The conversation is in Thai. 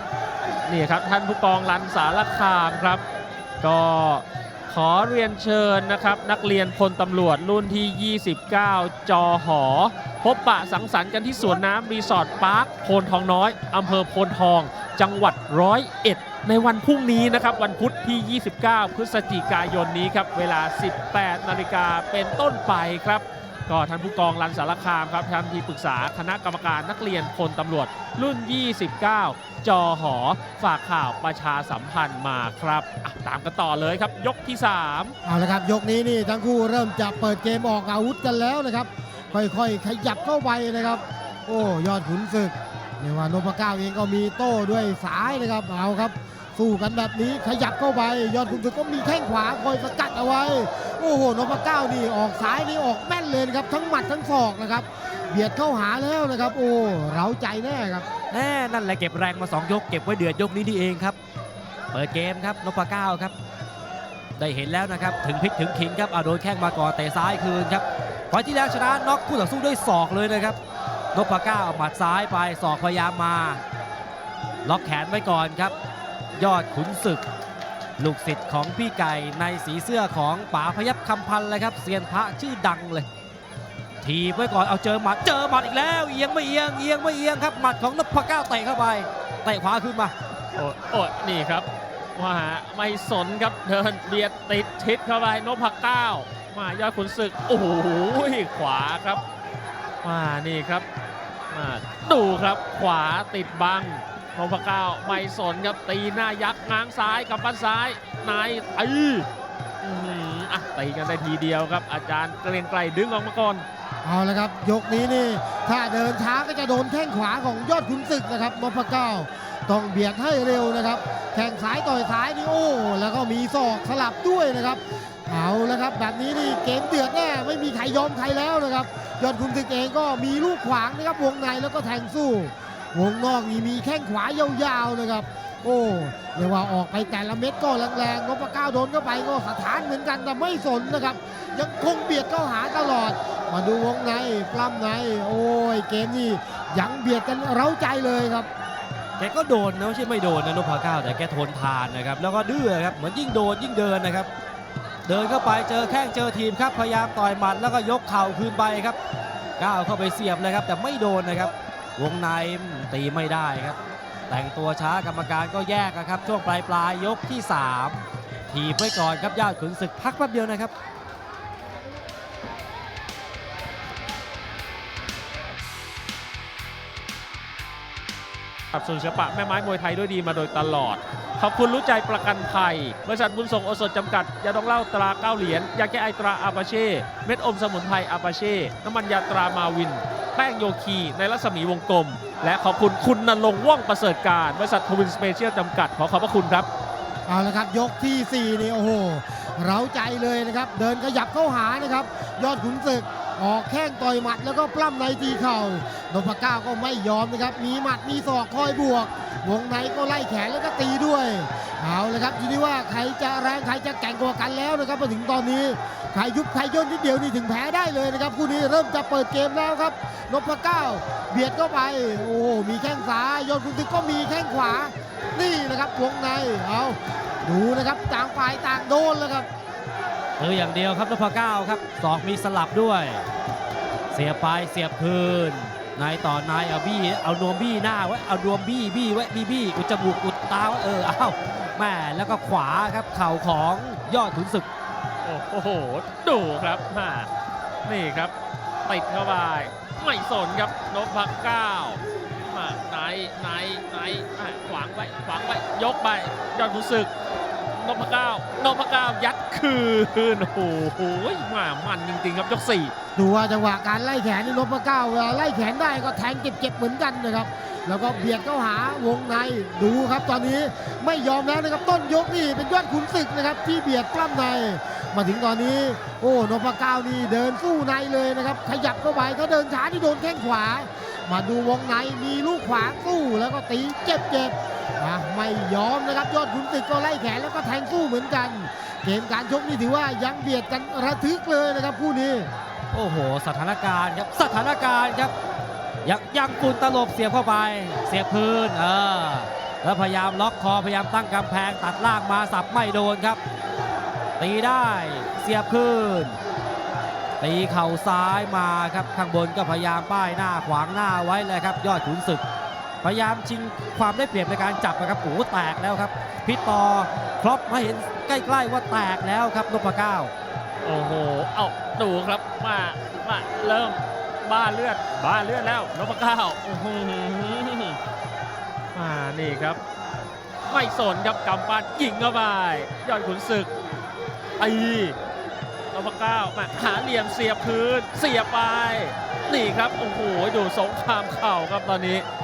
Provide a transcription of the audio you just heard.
นี่ครับท่านผู้กองรันสารคามครับ ก็ขอเรียนเชิญนะครับ นักเรียนพลตำรวจรุ่นที่ 29 จอหอ พบปะสังสรรค์กันที่สวนน้ำรีสอร์ทพาร์คโพนทองน้อยอำเภอโพนทอง จังหวัดร้อยเอ็ดในวันพรุ่งนี้นะครับ วันพุธที่ 29 พฤศจิกายนนี้ครับ เวลา 18 นาฬิกาเป็นต้นไปครับ ก็ท่านผู้กองรันสารคามครับท่านที่ปรึกษาคณะกรรมการนักเรียนพลตำรวจรุ่น 29 จอหอ ฝากข่าวประชาสัมพันธ์มาครับอะตามกันต่อเลยครับยกที่ 3 เอาละครับ ยกนี้นี่ทั้งคู่เริ่มจะเปิดเกมออกอาวุธกันแล้วนะครับ ค่อยๆ ขยับเข้าไปนะครับ โอ้ยอดขุนศึกเรียกว่านพเก้าเองก็มีโต้ด้วยซ้ายนะครับเอาครับ สู้กันแบบนี้ขยับเข้าไป ยอดขุนศึกก็มีแข้งขวาคอยสกัดเอาไว้ โอ้โหนพเก้านี่ออกซ้ายนี่ออกแม่นเลยนะครับ ทั้งหมัดทั้งศอกนะครับ เบียดเข้าหาแล้วนะครับ โอ้เราใจแน่ครับแน่นั่นแหละเก็บแรงมา 2 ยกเก็บไว้เดือดยกนี้นี่เองครับ เปิดเกมครับนพเก้าครับ ได้เห็นแล้วนะครับถึงพลิกถึงขิงครับเอาโดนแข้งมาก่อนเตะซ้ายคืนครับไฟล์ที่แล้วชนะน็อกคู่ต่อสู้ด้วยศอกเลยนะครับนพเก้าหมัดซ้ายไปศอกพยายามมา ล็อกแขนไว้ก่อนครับ ยอดขุนศึก ลูกศิษย์ของพี่ไก่ในสีเสื้อของป๋าพยับคำพันเลยครับเซียนพระชื่อดังเลย ทีไว้ก่อนเอาเจอหมัดเจอหมัดอีกแล้วเอียงไม่เอียงเอียงไม่เอียงครับหมัดของนพก้าเตะเข้าไปเตะขวาขึ้นมาโอ้โอ้นี่ครับว่าไม่สนครับเดินเบียดติดทิศเข้าไปนพก้ามายอดขุนศึกโอ้โหขวาครับมานี่ครับมาดูครับขวาติดบัง นพเก้าไม่สนครับตีหน้ายักษ์ง้างซ้ายกับปั้นซ้ายนายไอ้อะตีกันได้ทีเดียวครับ อาจารย์เกรียงไกรดึงออกมาก่อนเอาละครับ ยกนี้นี่ ถ้าเดินช้าก็จะโดนแข้งขวาของยอดขุนศึกนะครับนพเก้าต้องเบียดให้เร็วนะครับ แข้งซ้ายต่อยซ้ายนี่โอ้แล้วก็มีศอกสลับด้วยนะครับเอาละครับ แบบนี้นี่เกมเดือดแน่ไม่มีใครยอมใครแล้วนะครับ ยอดขุนศึกเองก็มีลูกขวางนะครับวงในแล้วก็แทงสู้ วงนอกนี่มีแข้งขวายาวๆนะครับ โอ้เรียกว่าออกไปแต่ละเม็ดก็แรงๆนพก้าวโดนเข้าไปก็สถานเหมือนกันแต่ไม่สนนะครับ ยังคงเบียดเข้าหาตลอด มาดูวงในปล้ำในโอ้ยเกมนี้ยังเบียดกันเร้าใจเลยครับแกก็โดนนะไม่ใช่ไม่โดนนะนพก้าวแต่แกทนทานนะครับ แล้วก็ดื้อครับเหมือนยิ่งโดนยิ่งเดินนะครับ เดินเข้าไปเจอแข้งเจอทีมครับพยายามต่อยหมัดแล้วก็ยกเข่าคืนไปครับก้าวเข้าไปเสียบเลยครับแต่ไม่โดนนะครับ วงในตีไม่ได้ครับ แต่งตัวช้ากรรมการก็แยกนะครับ ช่วงปลายปลายๆยกที่ 3 ทีไว้ก่อนครับญาติขุนศึกพักแป๊บเดียวนะครับสนับสนุนศิลปะแม่ไม้มวยไทยด้วยดีมาโดยตลอด ขอบคุณรู้ใจประกันภัย บริษัทบุญส่งโอสถจำกัด ยาดองเหล้าตราเก้าเหรียญ ยาแก้ไอตราอาปาเช่ เม็ดอมสมุนไพรอาปาเช่ น้ำมันยาตรามาวิน แป้งโยคีในรัศมีวงกลม และขอบคุณคุณนรงค์ว่องประเสริฐการบริษัททวินสเปเชียลจำกัด ขอขอบพระคุณครับ เอาละครับยกที่ 4 นี่โอ้โห เราใจเลยนะครับ เดินขยับเข้าหานะครับ ยอดขุนศึกออกแข้งต่อยหมัดแล้วก็ปล้ำในตีเข่านพเก้าก็ไม่ยอมนะครับ มีหมัดมีศอกคอยบวก วงในก็ไล่แขนแล้วก็ตีด้วย เอาเละครับอยู่ที่ว่าใครจะแรงใครจะแก่งกว่ากันแล้วนะครับมาถึงตอนนี้ใครยุบใครย่นนิดเดียวนี่ถึงแพ้ได้เลยนะครับคู่นี้เริ่มจะเปิดเกมแล้วครับนพเก้าเบียดเข้าไปโอ้โหมีแข้งซ้ายยอดขุนศึกก็มีแข้งขวา นี่นะครับวงในเอาดูนะครับต่างฝ่ายต่างโดนแล้วครับเอออย่างเดียวครับนพเก้าครับศอกมีสลับด้วย เสียบไปเสียบคืน นายต่อนายเอาบี้เอานวมบี้หน้าไว้เอานวมบี้บี้ไว้บี้บี้อุดจมูกอุดตาไว้เออเอาแม่แล้วก็ขวาครับเข่าของยอดขุนศึก โอ้โหดูครับมานี่ครับติดเข้าไปไม่สนครับนพเก้ามาไหนไหนไหนขวางไว้ขวางไว้ยกไปยอดขุนศึกนพเก้านพเก้ายัดคืนโอ้โหมามันจริงๆครับยกสี่ ดูว่าจังหวะการไล่แขนนี่นพเก้าเวลาไล่แขนได้ก็แทงเจ็บๆเหมือนกันนะครับ แล้วก็เบียดเข้าหาวงในดูครับตอนนี้ไม่ยอมแล้วนะครับต้นยกนี่เป็นยอดขุนศึกนะครับที่เบียดปล้ำใน มาถึงตอนนี้ โอ้นพเก้านี่เดินสู้ในเลยนะครับ ขยับเข้าไปเขาเดินช้าที่โดนแข้งขวา มาดูวงในมีลูกขวาสู้แล้วก็ตีเจ็บๆอะไม่ยอมนะครับยอดขุนศึกก็ไล่แขนแล้วก็แทงสู้เหมือนกัน เกมการชกนี่ถือว่ายังเบียดกันระทึกเลยนะครับคู่นี้ โอ้โห สถานการณ์ครับสถานการณ์ครับยังยังกุนตลบเสียบเข้าไป เสียบพื้นเออแล้วพยายามล็อกคอพยายามตั้งกำแพงตัดล่างมาสับไม่โดนครับ ตีได้เสียบขึ้น ตีเข่าซ้ายมาครับข้างบนก็พยายามป้ายหน้าขวางหน้าไว้เลยครับ ยอดขุนศึก พยายามชิงความได้เปรียบในการจับนะครับโอ้แตกแล้วครับพิต่อครอบมาเห็นใกล้ๆว่าแตกแล้วครับนพเก้าโอ้โห เอาดูครับมามาเริ่มบ้าเลือดบ้าเลือดแล้วนพเก้าโอ้โหอ่านี่ครับ ไม่สนครับกำปั้นยิงเข้าไปยอดขุนศึกตีนพเก้ามาหาเหลี่ยมเสียบพื้นเสียบไปนี่ครับโอ้โหดูสงครามเข่าครับตอนนี้